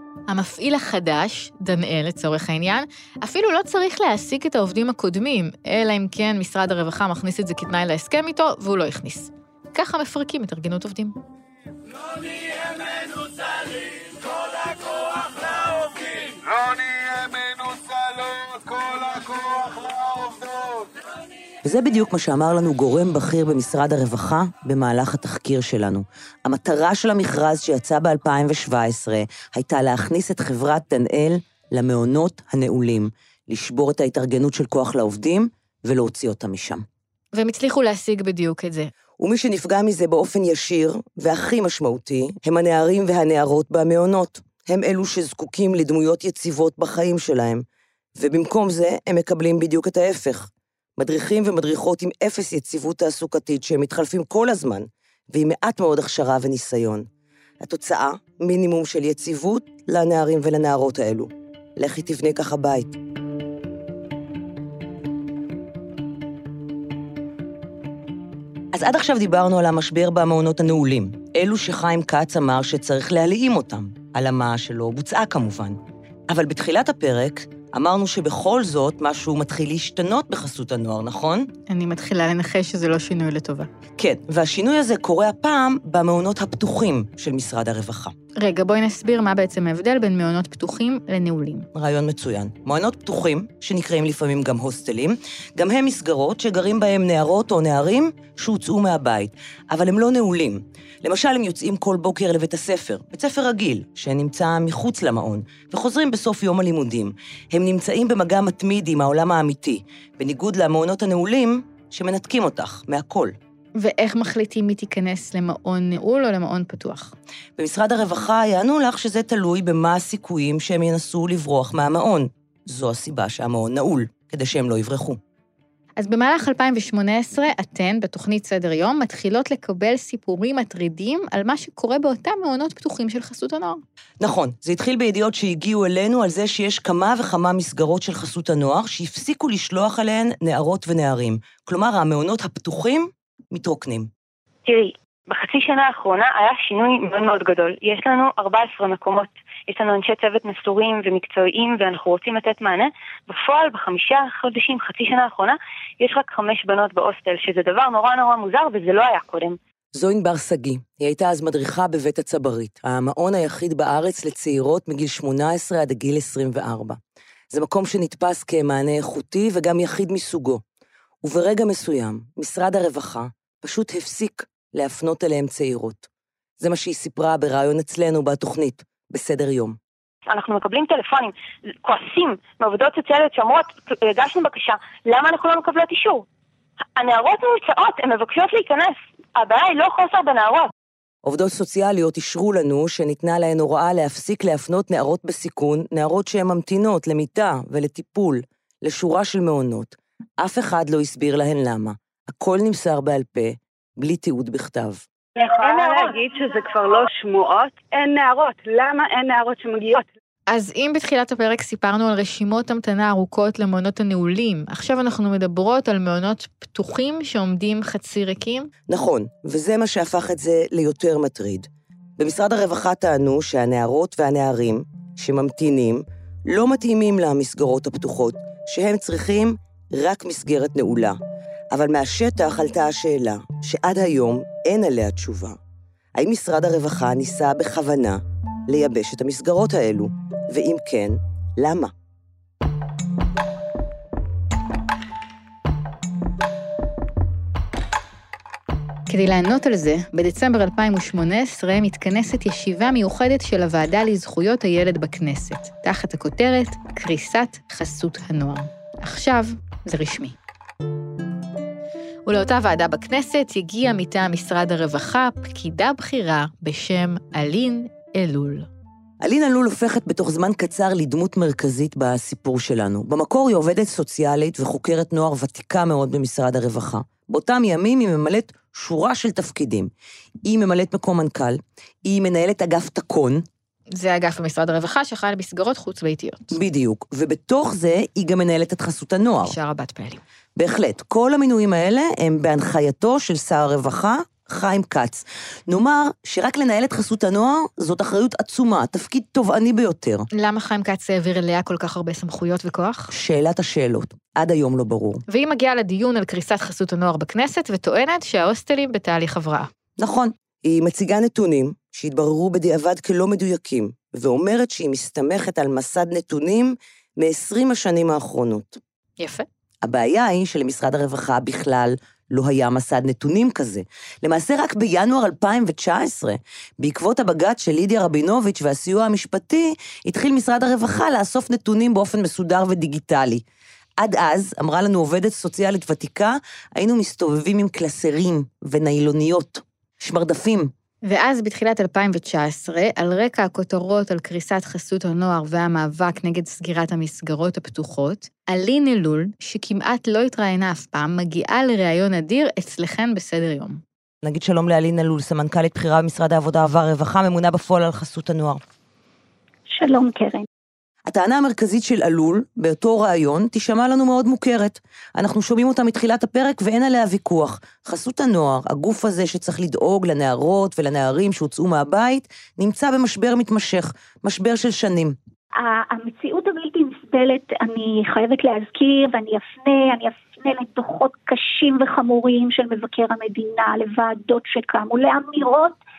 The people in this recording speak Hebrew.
המפעיל החדש, דנאל לצורך העניין, אפילו לא צריך להעסיק את העובדים הקודמים, אלא אם כן משרד הרווחה מכניס את זה כתנאי להסכם איתו, והוא לא הכניס. ככה מפרקים התארגנות עובדים. לא וזה בדיוק מה שאמר לנו גורם בכיר במשרד הרווחה במהלך התחקיר שלנו. המטרה של המכרז שיצא ב-2017 הייתה להכניס את חברת דנאל למעונות הנעולים, לשבור את ההתארגנות של כוח לעובדים ולהוציא אותם משם. והם הצליחו להשיג בדיוק את זה. ומי שנפגע מזה באופן ישיר והכי משמעותי הם הנערים והנערות במעונות. הם אלו שזקוקים לדמויות יציבות בחיים שלהם, ובמקום זה הם מקבלים בדיוק את ההפך. מדריכים ומדריכות עם אפס יציבות תעסוקתית שהם מתחלפים כל הזמן, ועם מעט מאוד הכשרה וניסיון. התוצאה, מינימום של יציבות לנערים ולנערות האלו. לכי תבנה ככה בית. אז עד עכשיו דיברנו על המשבר במעונות הנעולים, אלו שחיים כץ אמר שצריך להלאים אותם, הלאמה שלא בוצעה כמובן. אבל בתחילת הפרק אמרנו שבכל זאת משהו מתחיל להשתנות בחסות הנוער, נכון? אני מתחילה לנחש שזה לא שינוי לטובה. כן, והשינוי הזה קורה הפעם במעונות הפתוחים של משרד הרווחה. רגע, בואי נסביר מה בעצם ההבדל בין מעונות פתוחים לנעולים. רעיון מצוין. מעונות פתוחים, שנקראים לפעמים גם הוסטלים, גם הם מסגרות שגרים בהם נערות או נערים שהוצאו מהבית, אבל הם לא נעולים. למשל, הם יוצאים כל בוקר לבית הספר, בית ספר רגיל, שנמצא מחוץ למעון, וחוזרים בסוף יום הלימודים. הם נמצאים במגע מתמיד עם העולם האמיתי, בניגוד למעונות הנעולים, שמנתקים אותך מהכל. ואיך מחליטים מי תיכנס למעון נעול או למעון פתוח? במשרד הרווחה יענו לך שזה תלוי במה הסיכויים שהם ינסו לברוח מהמעון. זו הסיבה שהמעון נעול, כדי שהם לא יברחו. אז במהלך 2018, אתן, בתוכנית סדר יום, מתחילות לקבל סיפורים מטרידים על מה שקורה באותם מעונות פתוחים של חסות הנוער. נכון, זה התחיל בידיעות שהגיעו אלינו על זה שיש כמה וכמה מסגרות של חסות הנוער שהפסיקו לשלוח אליהן נערות ונערים. כלומר, המעונות הפתוחים מתרוקנים. תראי, בחצי שנה האחרונה היה שינוי מאוד מאוד גדול. יש לנו 14 מקומות, יש לנו אנשי צוות מסורים ומקצועיים ואנחנו רוצים לתת מענה. בפועל, בחמישה חודשים, חצי שנה האחרונה, יש רק חמש בנות בהוסטל, שזה דבר נורא נורא מוזר וזה לא היה קודם. זו ענבר שגיא, היא הייתה אז מדריכה בבית הצברית, המעון היחיד בארץ לצעירות מגיל 18 עד גיל 24. זה מקום שנתפס כמענה איכותי וגם יחיד מסוגו. וברגע מסוים, משרד הרווחה פשוט הפסיק להפנות אליהם צעירות. זה מה שהיא סיפרה בריאיון אצלנו בתוכנית, בסדר יום. אנחנו מקבלים טלפונים, כועסים מעובדות סוציאליות שאומרות, הגשנו בקשה, למה אנחנו לא מקבלות אישור? הנערות נמצאות, הן מבקשות להיכנס. הבעיה היא לא חוסר בנערות. עובדות סוציאליות אישרו לנו שניתנה להן הוראה להפסיק להפנות נערות בסיכון, נערות שהן ממתינות למיטה ולטיפול, לשורה של מעונות. אף אחד לא הסביר להן למה. הכל נמסר בעל פה, בלי תיעוד בכתב. אני יכולה להגיד שזה כבר לא שמועות, אין נערות. למה אין נערות שמגיעות? אז אם בתחילת הפרק סיפרנו על רשימות המתנה ארוכות למעונות הנעולים, עכשיו אנחנו מדברות על מעונות פתוחים שעומדים חצי ריקים? נכון, וזה מה שהפך את זה ליותר מטריד. במשרד הרווחה טענו שהנערות והנערים שממתינים לא מתאימים למסגרות הפתוחות, שהם צריכים רק מסגרת נעולה. אבל מהשטח עלתה השאלה, שעד היום אין עליה תשובה. האם משרד הרווחה ניסה בכוונה לייבש את המסגרות האלו? ואם כן, למה? כדי לענות על זה, בדצמבר 2018 מתכנסת ישיבה מיוחדת של הוועדה לזכויות הילד בכנסת, תחת הכותרת קריסת חסות הנוער. עכשיו זה רשמי. ולאותה ועדה בכנסת הגיעה מטעם משרד הרווחה פקידה בכירה בשם אלין אלול. אלינה לול הופכת בתוך זמן קצר לדמות מרכזית בסיפור שלנו. במקור היא עובדת סוציאלית וחוקרת נוער ותיקה מאוד במשרד הרווחה. באותם ימים היא ממלאת שורה של תפקידים. היא ממלאת מקום מנכ"ל, היא מנהלת אגף תקון, זה אגף במשרד הרווחה שאחראי למסגרות חוץ-ביתיות. בדיוק, ובתוך זה היא גם מנהלת את חסות הנוער. אישה רבת פעלים. בהחלט. כל המינויים האלה הם בהנחייתו של שר הרווחה, חיים כץ. נאמר שרק לנהל את חסות הנוער זאת אחריות עצומה, תפקיד תובעני ביותר. למה חיים כץ העביר אליה כל כך הרבה סמכויות וכוח? שאלת השאלות, עד היום לא ברור. והיא מגיעה לדיון על קריסת חסות הנוער בכנסת וטוענת שההוסטלים בתהליך הבראה. נכון, היא מציגה נתונים שהתבררו בדיעבד כלא מדויקים, ואומרת שהיא מסתמכת על מסד נתונים מ-20 השנים האחרונות. יפה. הבעיה היא שלמשרד הרווחה בכלל לא היה מסד נתונים כזה. למעשה רק בינואר 2019, בעקבות הבג"ץ של לידיה רבינוביץ' והסיוע המשפטי, התחיל משרד הרווחה לאסוף נתונים באופן מסודר ודיגיטלי. עד אז, אמרה לנו עובדת סוציאלית ותיקה, היינו מסתובבים עם קלסרים וניילוניות, שמרדפים. ואז בתחילת 2019, על רקע הכותרות על קריסת חסות הנוער והמאבק נגד סגירת המסגרות הפתוחות, אלין אלול, שכמעט לא התראיינה אף פעם, מגיעה לראיון אדיר אצלכן בסדר יום. נגיד שלום לאלין אלול, סמנכ"לית בכירה במשרד העבודה והרווחה, ממונה בפועל על חסות הנוער. שלום, קרן. הטענה המרכזית של אלול, באותו ראיון, תישמע לנו מאוד מוכרת. אנחנו שומעים אותה מתחילת הפרק ואין עליה ויכוח. חסות הנוער, הגוף הזה שצריך לדאוג לנערות ולנערים שהוצאו מהבית, נמצא במשבר מתמשך, משבר של שנים. המציאות הבלתי נסבלת, אני חייבת להזכיר, ואני אפנה, אני אפנה לדוחות קשים וחמורים של מבקר המדינה, לוועדות שקמו, לאמירות